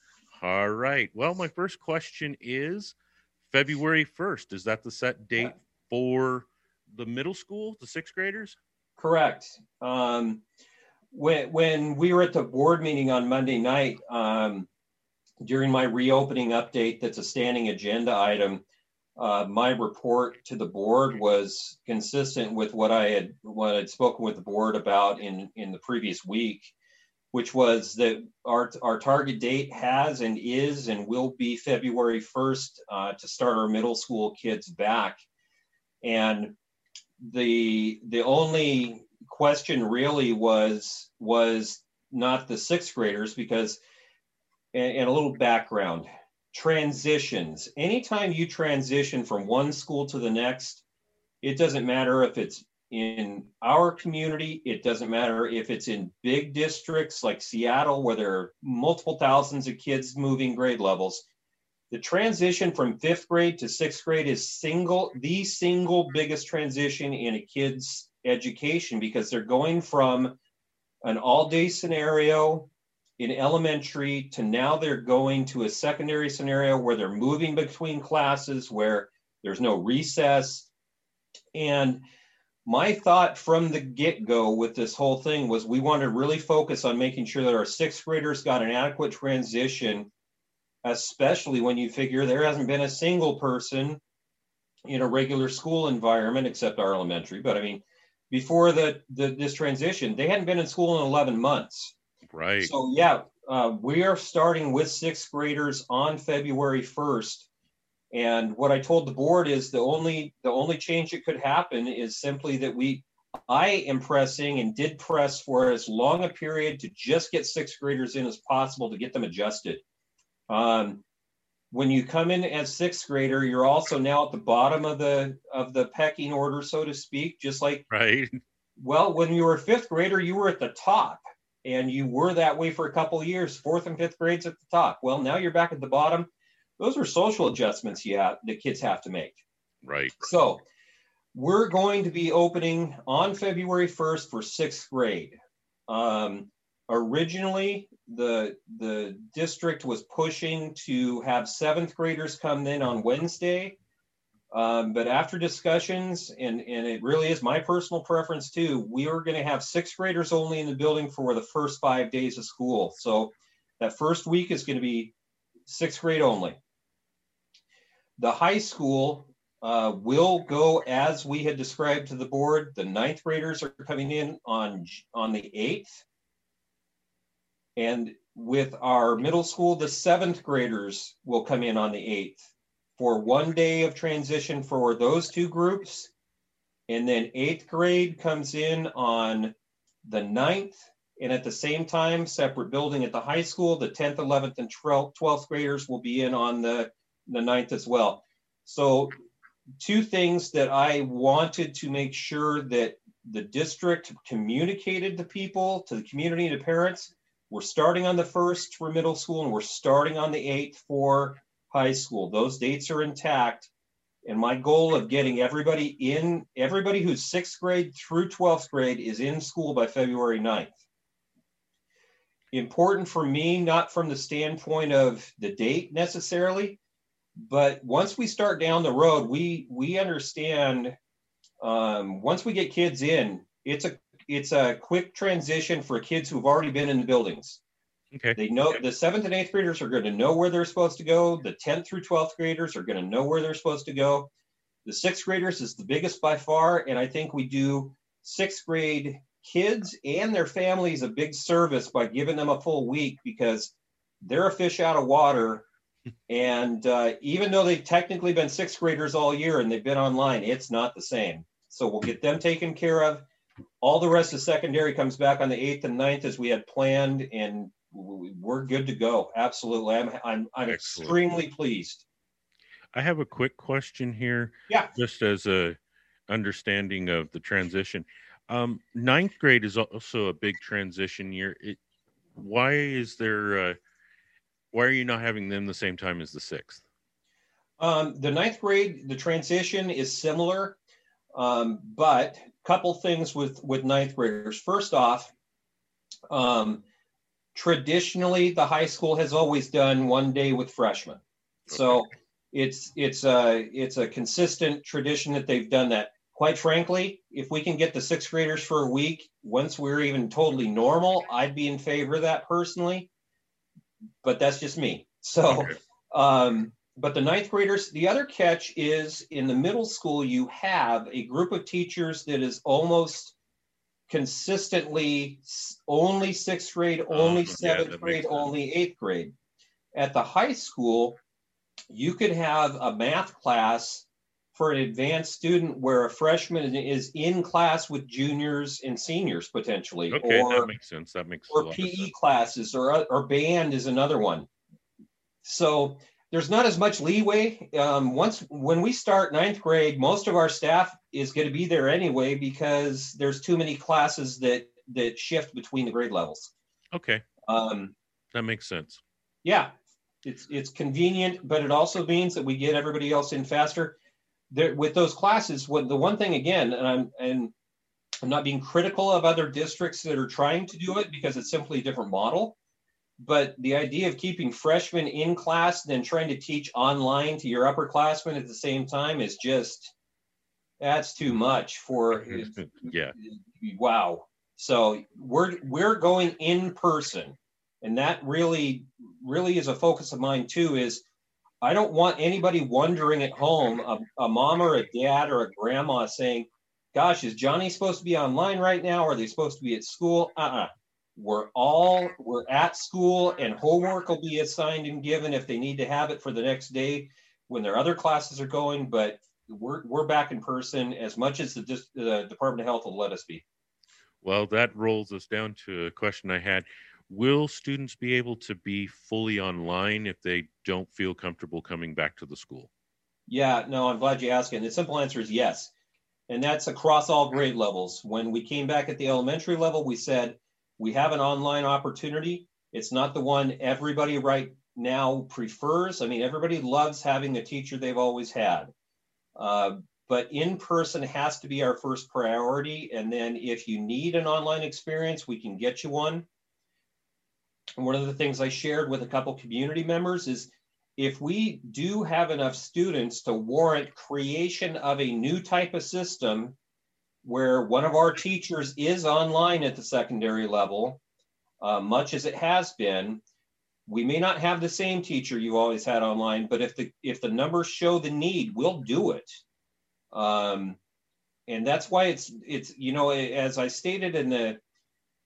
All right. Well, my first question is February 1st. Is that the set date yeah. for the middle school, the sixth graders? Correct. Um, when, when we were at the board meeting on Monday night, um, during my reopening update, that's a standing agenda item, uh, my report to the board was consistent with what I had what I'd spoken with the board about in in the previous week which was that our, our target date has and is and will be February 1st uh, to start our middle school kids back. And the the only question really was was not the sixth graders because and, and a little background transitions anytime you transition from one school to the next it doesn't matter if it's in our community, it doesn't matter if it's in big districts like Seattle, where there are multiple thousands of kids moving grade levels. The transition from fifth grade to sixth grade is single, the single biggest transition in a kid's education because they're going from an all day scenario in elementary to now they're going to a secondary scenario where they're moving between classes, where there's no recess. And my thought from the get go with this whole thing was we wanted to really focus on making sure that our sixth graders got an adequate transition, especially when you figure there hasn't been a single person in a regular school environment except our elementary. But I mean, before the, the this transition, they hadn't been in school in 11 months. Right. So yeah, uh, we are starting with sixth graders on February 1st and what I told the board is the only the only change that could happen is simply that we I am pressing and did press for as long a period to just get sixth graders in as possible to get them adjusted. Um, when you come in as sixth grader, you're also now at the bottom of the of the pecking order, so to speak. Just like right. Well, when you were a fifth grader, you were at the top, and you were that way for a couple of years. Fourth and fifth grades at the top. Well, now you're back at the bottom those are social adjustments have the kids have to make. Right. So we're going to be opening on February 1st for sixth grade. Um, originally, the the district was pushing to have seventh graders come in on Wednesday. Um, but after discussions, and, and it really is my personal preference too, we are going to have sixth graders only in the building for the first five days of school. So that first week is going to be sixth grade only. The high school uh, will go as we had described to the board. The ninth graders are coming in on, on the 8th. And with our middle school, the seventh graders will come in on the 8th for one day of transition for those two groups. And then eighth grade comes in on the 9th. And at the same time, separate building at the high school, the 10th, 11th, and 12th graders will be in on the the ninth as well. So two things that I wanted to make sure that the district communicated to people, to the community, to parents. We're starting on the first for middle school and we're starting on the eighth for high school. Those dates are intact. And my goal of getting everybody in, everybody who's sixth grade through 12th grade is in school by February 9th. Important for me, not from the standpoint of the date necessarily, but once we start down the road, we we understand. Um, once we get kids in, it's a it's a quick transition for kids who've already been in the buildings. Okay. They know the seventh and eighth graders are going to know where they're supposed to go. The 10th through 12th graders are going to know where they're supposed to go. The sixth graders is the biggest by far. And I think we do sixth grade kids and their families a big service by giving them a full week because they're a fish out of water and uh, even though they've technically been sixth graders all year and they've been online, it's not the same. So we'll get them taken care of. All the rest of secondary comes back on the 8th and 9th as we had planned, and we're good to go. Absolutely. I'm, I'm, I'm extremely pleased. I have a quick question here. Yeah. Just as a understanding of the transition. Um, ninth grade is also a big transition year. It, why is there? Uh, why are you not having them the same time as the sixth? Um, the ninth grade, the transition is similar, um, but couple things with with ninth graders. First off, um, traditionally the high school has always done one day with freshmen, so it's it's a it's a consistent tradition that they've done that. Quite frankly, if we can get the sixth graders for a week, once we're even totally normal, I'd be in favor of that personally. But that's just me. So, okay. um, but the ninth graders, the other catch is in the middle school, you have a group of teachers that is almost consistently only sixth grade, only uh, seventh yeah, grade, only eighth grade. At the high school, you could have a math class for an advanced student where a freshman is in class with juniors and seniors potentially. Okay, or, that makes sense. That makes or PE classes or or band is another one. So there's not as much leeway. Um, once when we start ninth grade, most of our staff is going to be there anyway because there's too many classes that that shift between the grade levels. Okay. Um, that makes sense. Yeah, it's it's convenient, but it also means that we get everybody else in faster there with those classes, what the one thing again, and I'm and I'm not being critical of other districts that are trying to do it because it's simply a different model. But the idea of keeping freshmen in class and then trying to teach online to your upperclassmen at the same time is just that's too much for yeah. Wow. So we're we're going in person. And that really really is a focus of mine too is I don't want anybody wondering at home, a, a, mom or a dad or a grandma saying, Gosh, is Johnny supposed to be online right now? Are they supposed to be at school? Uh uh-uh. uh. we are all, we're at school and homework will be assigned and given if they need to have it for the next day when their other classes are going. But we're, we're back in person as much as the, the Department of Health will let us be. Well, that rolls us down to a question I had will students be able to be fully online if they don't feel comfortable coming back to the school? Yeah, no, I'm glad you asked. And the simple answer is yes. And that's across all grade levels. When we came back at the elementary level, we said we have an online opportunity. It's not the one everybody right now prefers. I mean, everybody loves having the teacher they've always had. Uh, but in person has to be our first priority. And then if you need an online experience, we can get you one. And one of the things I shared with a couple community members is if we do have enough students to warrant creation of a new type of system where one of our teachers is online at the secondary level, uh, much as it has been, we may not have the same teacher you always had online, but if the if the numbers show the need, we'll do it. Um, and that's why it's it's you know as I stated in the